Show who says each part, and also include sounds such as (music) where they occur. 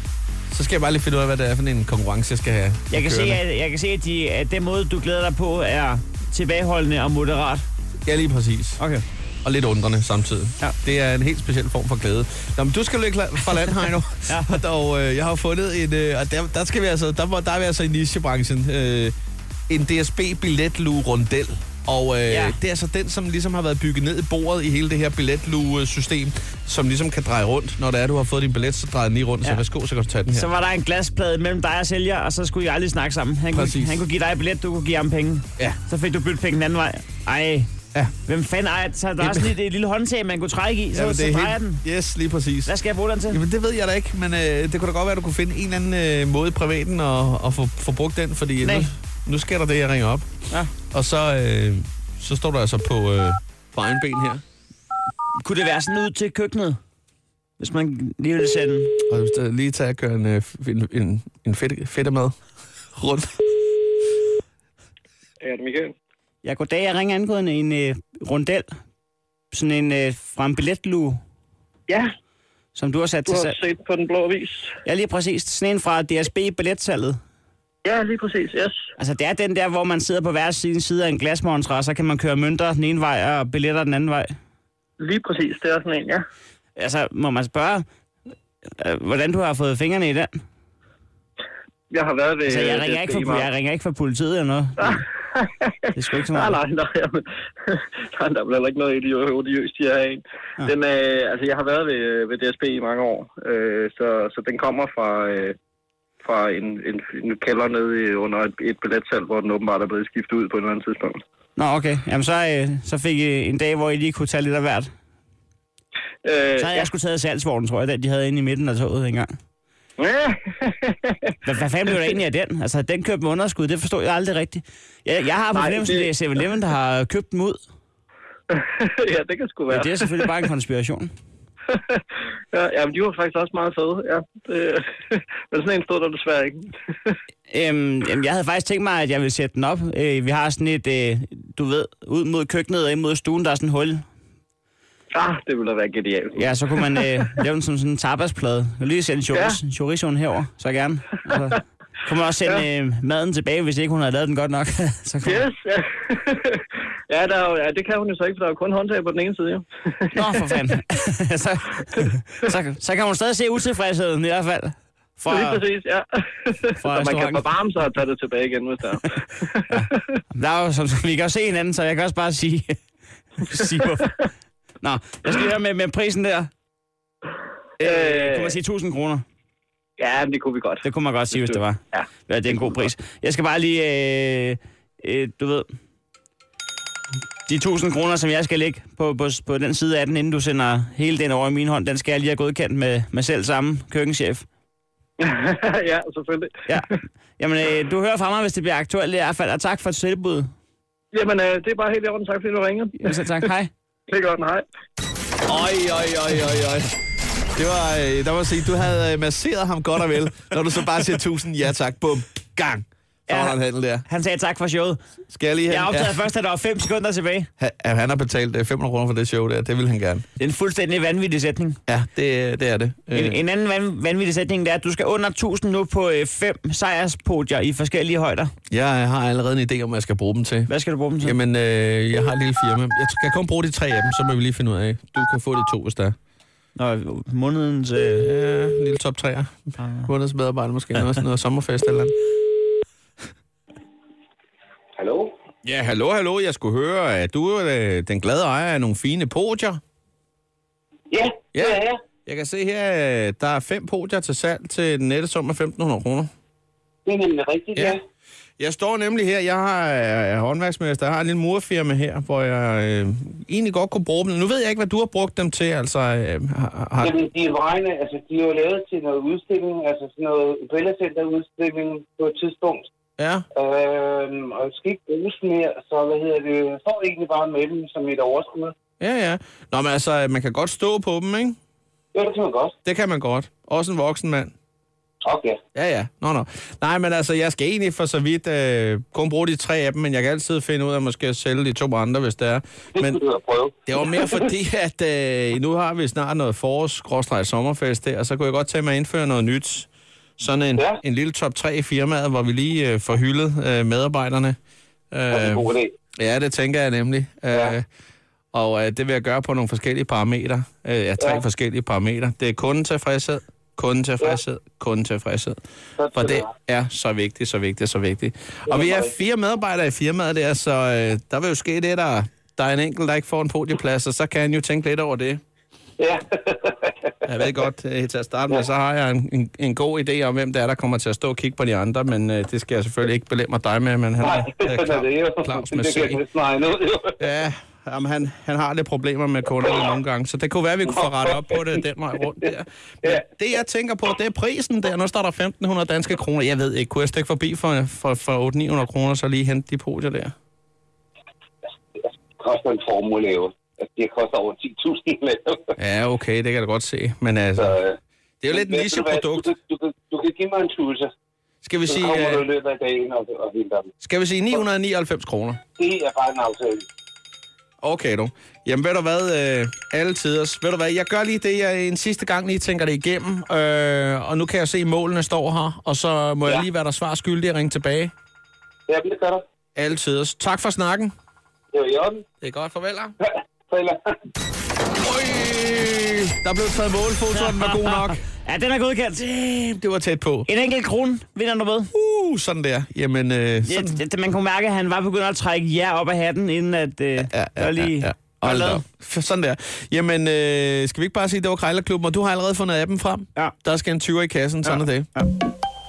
Speaker 1: Så skal jeg bare lige finde ud af, hvad det er for en konkurrence, jeg skal have.
Speaker 2: Jeg kan, se,
Speaker 1: kørende.
Speaker 2: at, jeg kan se, at, de, at den måde, du glæder dig på, er tilbageholdende og moderat.
Speaker 1: Ja, lige præcis.
Speaker 2: Okay.
Speaker 1: og lidt undrende samtidig.
Speaker 2: Ja.
Speaker 1: Det er en helt speciel form for glæde. Nå, men du skal lykke la- fra
Speaker 2: (laughs)
Speaker 1: land, Heino.
Speaker 2: Ja.
Speaker 1: Og dog, øh, jeg har fundet en... Øh, og der, der, skal vi altså, der, må- der er vi altså i nichebranchen. Øh, en dsb billetlue rundel. Og øh, ja.
Speaker 2: Ja.
Speaker 1: det er altså den, som ligesom har været bygget ned i bordet i hele det her billetlue-system, som ligesom kan dreje rundt. Når det er, du har fået din billet, så drejer den lige rundt, ja. så
Speaker 2: Ja.
Speaker 1: værsgo, så kan du tage den her.
Speaker 2: Så var der en glasplade mellem dig og sælger, og så skulle I aldrig snakke sammen. Han kunne,
Speaker 1: Præcis.
Speaker 2: han kunne give dig et billet, du kunne give ham penge.
Speaker 1: Ja.
Speaker 2: Så fik du byttet penge den anden vej. Ej,
Speaker 1: Ja.
Speaker 2: hvem fanden ejer det? Så der er
Speaker 1: Jamen-
Speaker 2: sådan et, et lille håndtag, man kunne trække i, så,
Speaker 1: Jamen,
Speaker 2: så drejer den.
Speaker 1: Yes, lige præcis.
Speaker 2: Hvad skal jeg bruge den til?
Speaker 1: Jamen, det ved jeg da ikke, men øh, det kunne da godt være, at du kunne finde en eller anden øh, måde i privaten og, og få, få brugt den, fordi nu,
Speaker 2: Nej.
Speaker 1: nu sker der det, jeg ringer op.
Speaker 2: Ja.
Speaker 1: Og så, øh, så står du altså på, øh, på egen ben her.
Speaker 2: Kunne det være sådan ud til køkkenet? Hvis man lige ville sende...
Speaker 1: Og hvis du lige tager og kører en, øh, en, en, en fedt, fedtemad rundt.
Speaker 3: Ja, det er Michael.
Speaker 2: Ja, goddag. Jeg ringer angående en øh, rundel. Sådan en øh, fra en billetlue,
Speaker 3: Ja,
Speaker 2: som du har sat
Speaker 3: du
Speaker 2: til
Speaker 3: har
Speaker 2: salg.
Speaker 3: set på den blå avis.
Speaker 2: Ja, lige præcis. Sådan en fra DSB billetsalget.
Speaker 3: Ja, lige præcis, yes.
Speaker 2: Altså, det er den der, hvor man sidder på hver sin side af en glasmontre, og så kan man køre mønter den ene vej og billetter den anden vej.
Speaker 3: Lige præcis, det er sådan en, ja.
Speaker 2: Altså, må man spørge, øh, hvordan du har fået fingrene i den?
Speaker 3: Jeg har været ved...
Speaker 2: Så Altså, jeg
Speaker 3: øh,
Speaker 2: ringer,
Speaker 3: DSB
Speaker 2: ikke for,
Speaker 3: meget.
Speaker 2: jeg ringer ikke for politiet eller (laughs) noget. Det er sgu ikke så
Speaker 3: Nej,
Speaker 2: meget.
Speaker 3: nej, nej. jamen. (laughs) nej der er vel heller ikke noget idio- odiøst i at have en.
Speaker 2: Ja.
Speaker 3: Den, øh, altså, jeg har været ved, øh, ved DSB i mange år, øh, så, så den kommer fra, øh, fra en, en, en kælder nede i- under et, et billetsal, hvor den åbenbart er blevet skiftet ud på et eller andet tidspunkt.
Speaker 2: Nå, okay. Jamen, så, øh, så fik I en dag, hvor I lige kunne tage lidt af hvert.
Speaker 3: Øh,
Speaker 2: Så havde jeg sgu taget salgsvognen, tror jeg, den de havde inde i midten af toget engang.
Speaker 3: ja.
Speaker 2: Hvad, hvad fanden blev der egentlig af den? Altså, den købte med underskud, det forstod jeg aldrig rigtigt. Jeg, jeg har på
Speaker 3: Nej,
Speaker 2: fornemmelsen,
Speaker 3: det-
Speaker 2: det er 7-Eleven, der har købt dem ud.
Speaker 3: (laughs) ja, det kan sgu
Speaker 2: Men
Speaker 3: være.
Speaker 2: det er selvfølgelig bare en konspiration.
Speaker 3: ja, jamen, de var faktisk også meget fede, ja. Det, (laughs) men sådan en stod der desværre ikke. (laughs)
Speaker 2: Øhm, jamen, jeg havde faktisk tænkt mig, at jeg ville sætte den op. Øh, vi har sådan et, øh, du ved, ud mod køkkenet og ind mod stuen, der er sådan et hul.
Speaker 3: Ah, det ville da være genialt.
Speaker 2: Ja, så kunne man
Speaker 3: (laughs)
Speaker 2: øh, lave den som sådan en tapasplade. Jeg vil lige sende choriz, ja. chorizoen herover, så gerne. Og så kunne man også sende ja. øh, maden tilbage, hvis ikke hun havde lavet den godt nok. (laughs) så kunne
Speaker 3: Yes, ja. (laughs) ja, der er, jo- ja, det kan hun jo så ikke, for der er jo kun håndtag på den ene side, jo. (laughs)
Speaker 2: Nå, for fanden. så, så, så kan hun stadig se utilfredsheden i hvert fald.
Speaker 3: Så lige
Speaker 2: Fra,
Speaker 3: præcis, ja.
Speaker 2: fra
Speaker 3: (laughs) så man
Speaker 2: restauranten.
Speaker 3: kan
Speaker 2: Øh,
Speaker 3: forvarme sig og tage det tilbage igen, hvis der
Speaker 2: (laughs)
Speaker 3: er.
Speaker 2: der er jo, som, vi kan jo se hinanden, så jeg kan også bare sige, (laughs) sige hvorfor. Nå, jeg skal lige høre med, med prisen der. Øh, kunne man sige 1000 kroner?
Speaker 3: Ja, men det kunne vi godt.
Speaker 2: Det kunne man godt sige, hvis det var.
Speaker 3: Ja.
Speaker 2: Ja, det er en god pris. Jeg skal bare lige, øh, øh, du ved, de 1000 kroner, som jeg skal lægge på, på, på den side af den, inden du sender hele den over i min hånd, den skal jeg lige have godkendt med, med selv samme køkkenchef.
Speaker 3: (laughs) ja, selvfølgelig.
Speaker 2: Ja. Jamen, øh, du hører fra mig, hvis det bliver aktuelt i hvert fald, og tak for tilbuddet.
Speaker 3: Jamen, øh, det er bare helt i orden. Tak, fordi du ringer.
Speaker 2: Jamen, så Altså, tak. Hej.
Speaker 3: Det er godt, hej.
Speaker 1: Oj, oj, oj, oj, oj. Det var, øh, der var sige, du havde øh, masseret ham godt og vel, når du så bare siger tusind ja tak, bum, gang. Så
Speaker 2: Ja.
Speaker 1: var der en handel der.
Speaker 2: Han sagde tak for showet.
Speaker 1: Skal jeg lige
Speaker 2: Jeg
Speaker 1: hen?
Speaker 2: opdagede først, at der var 5 sekunder tilbage.
Speaker 1: Han, han har betalt øh, 500 kroner for det show der, det vil han gerne.
Speaker 2: Det er en fuldstændig vanvittig sætning.
Speaker 1: Ja, det, det er det. Øh,
Speaker 2: En, en anden van, vanvittig sætning det er, at du skal under 1000 nu på 5 sejrspodier i forskellige højder.
Speaker 1: Jeg øh, har allerede en idé om, hvad jeg skal bruge dem til.
Speaker 2: Hvad skal du bruge dem til? Jamen.
Speaker 1: Jamen, øh, jeg har et lille firma. Jeg kan kun bruge de tre af dem, så må vi lige finde ud af. Du kan få de to, hvis der er.
Speaker 2: Nå, månedens... Øh,
Speaker 1: Ja, en lille top træer. Månedens medarbejder måske. Noget, sådan noget sommerfest eller andet.
Speaker 4: Hallo?
Speaker 1: Ja, hallo, hallo. Jeg skulle høre, at du er øh, den glade ejer af nogle fine podier.
Speaker 4: Ja,
Speaker 1: Ja.
Speaker 4: det er jeg.
Speaker 1: Jeg kan se her, øh, der er fem podier til salg til den nette sum af 1.500 kroner.
Speaker 4: Det er nemlig rigtigt, ja. ja.
Speaker 1: Jeg står nemlig her, jeg har jeg er håndværksmester, jeg har en lille murfirma her, hvor jeg øh, egentlig godt kunne bruge dem. Nu ved jeg ikke, hvad du har brugt dem til, altså. Øh, har, har,
Speaker 4: Jamen, de vegne, altså, de er jo lavet til noget udstilling, altså sådan noget udstilling på et tidspunkt.
Speaker 1: ja.
Speaker 4: Øhm, og skal ikke bruges mere, så hvad hedder det, jeg står egentlig bare med dem som et overskud.
Speaker 1: Ja, ja. Nå, men altså, øh, man kan godt stå på dem, ikke?
Speaker 4: Jo, det kan man godt.
Speaker 1: Det kan man godt. Også en voksen mand.
Speaker 4: Okay.
Speaker 1: Ja, ja. Nå, nå. Nej, men altså, jeg skal egentlig for så vidt øh, kun bruge de tre af dem, men jeg kan altid finde ud af måske at sælge de to andre, hvis det er.
Speaker 4: Det
Speaker 1: Men
Speaker 4: men... skulle du da prøve.
Speaker 1: det var mere fordi, (laughs) at øh, nu har vi snart noget forårs-sommerfest her, og så kunne jeg godt tænke mig at indføre noget nyt. Sådan en, ja.
Speaker 4: Ja.
Speaker 1: en lille top 3 i firmaet, hvor vi lige øh, får hyldet øh, medarbejderne.
Speaker 4: Det
Speaker 1: Øhm.
Speaker 4: er en god idé.
Speaker 1: Ja, det tænker jeg nemlig. Ja. Øh, og øh, det vil jeg gøre på nogle forskellige parametre. Øh, ja, tre ja.
Speaker 4: Ja.
Speaker 1: forskellige parametre. Det er kunden tilfredshed, kunden tilfredshed, ja. kunden tilfredshed.
Speaker 4: Sådan
Speaker 1: For
Speaker 4: skal
Speaker 1: det
Speaker 4: det være.
Speaker 1: er så vigtigt, så vigtigt, så vigtigt. Og
Speaker 4: er
Speaker 1: vi er
Speaker 4: meget
Speaker 1: fire medarbejdere i firmaet der, så øh, der vil jo ske det, der, der er en enkelt, der ikke får en podieplads, og så kan han jo tænke lidt over det.
Speaker 4: Ja.
Speaker 1: (laughs) Jeg ved godt, øh, til at starte med, så har jeg en, en, en god idé om, hvem det er, der kommer til at stå og kigge på de andre, men øh, det skal jeg selvfølgelig ikke belemre dig med, men han
Speaker 3: (laughs)
Speaker 4: Nej,
Speaker 1: er, er
Speaker 4: sådan er (laughs) det jo.
Speaker 1: Claus- Claus med
Speaker 4: det kan
Speaker 1: C.
Speaker 4: jeg næsten regne ud, jo.
Speaker 1: Ja, jamen han, han har lidt problemer med kunderne nogle gange, så det kunne være, at vi kunne få rettet op på det den vej rundt der. Men
Speaker 4: Ja.
Speaker 1: det, jeg tænker på, det er prisen der. Nu starter 1.500 danske kroner. Jeg ved ikke, kunne jeg stikke forbi for, for, for 800-900 kroner, så lige hente de podier der?
Speaker 4: Det koster en formue at lave. Altså, det koster over 10.000 at lave.
Speaker 1: Ja, okay, det kan jeg da godt se. Men altså,
Speaker 4: Så, øh,
Speaker 1: det er jo lidt
Speaker 4: ved
Speaker 1: et
Speaker 4: du hvad,
Speaker 1: nicheprodukt.
Speaker 4: Du, kan- du, kan- du kan give mig en tusse.
Speaker 1: Skal vi
Speaker 4: Så
Speaker 1: sige,
Speaker 4: kommer du i
Speaker 1: øh,
Speaker 4: løbet af dagen og, og henter dem.
Speaker 1: skal vi sige 999 kroner?
Speaker 4: Det er bare en aftale.
Speaker 1: Okay, du. Jamen, ved du hvad, øh, alle tiders. Ved du hvad, jeg gør lige det, jeg en sidste gang lige tænker det igennem. Øh, og nu kan jeg se, at målene står her, og så må ja. jeg
Speaker 4: Ja.
Speaker 1: lige være der svar skyldig og ringe tilbage.
Speaker 4: Ja, men det gør du.
Speaker 1: Alle tiders. Tak for snakken.
Speaker 4: Det er i orden.
Speaker 1: Det er godt, farvel.
Speaker 4: (laughs) Så ellers-
Speaker 1: Der blev taget målfoto, og den var god nok.
Speaker 2: Ja, den er godkendt.
Speaker 1: Damn, det var tæt på.
Speaker 2: En enkelt krone vinder du med.
Speaker 1: Uh, sådan der. Jamen, øh,
Speaker 2: Ja,
Speaker 1: sådan.
Speaker 2: det- det- man kunne mærke, at han var begyndt at trække jer op af hatten, inden at... Øh, ja, ja, lige,
Speaker 1: Ja,
Speaker 2: Hold
Speaker 1: hold
Speaker 2: da
Speaker 1: op. Sådan der. Jamen, øh, skal vi ikke bare sige, at det var Krejlerklubben, og du har allerede fundet appen frem?
Speaker 2: Ja.
Speaker 1: Der skal en 20 i kassen, sådan ja. er det.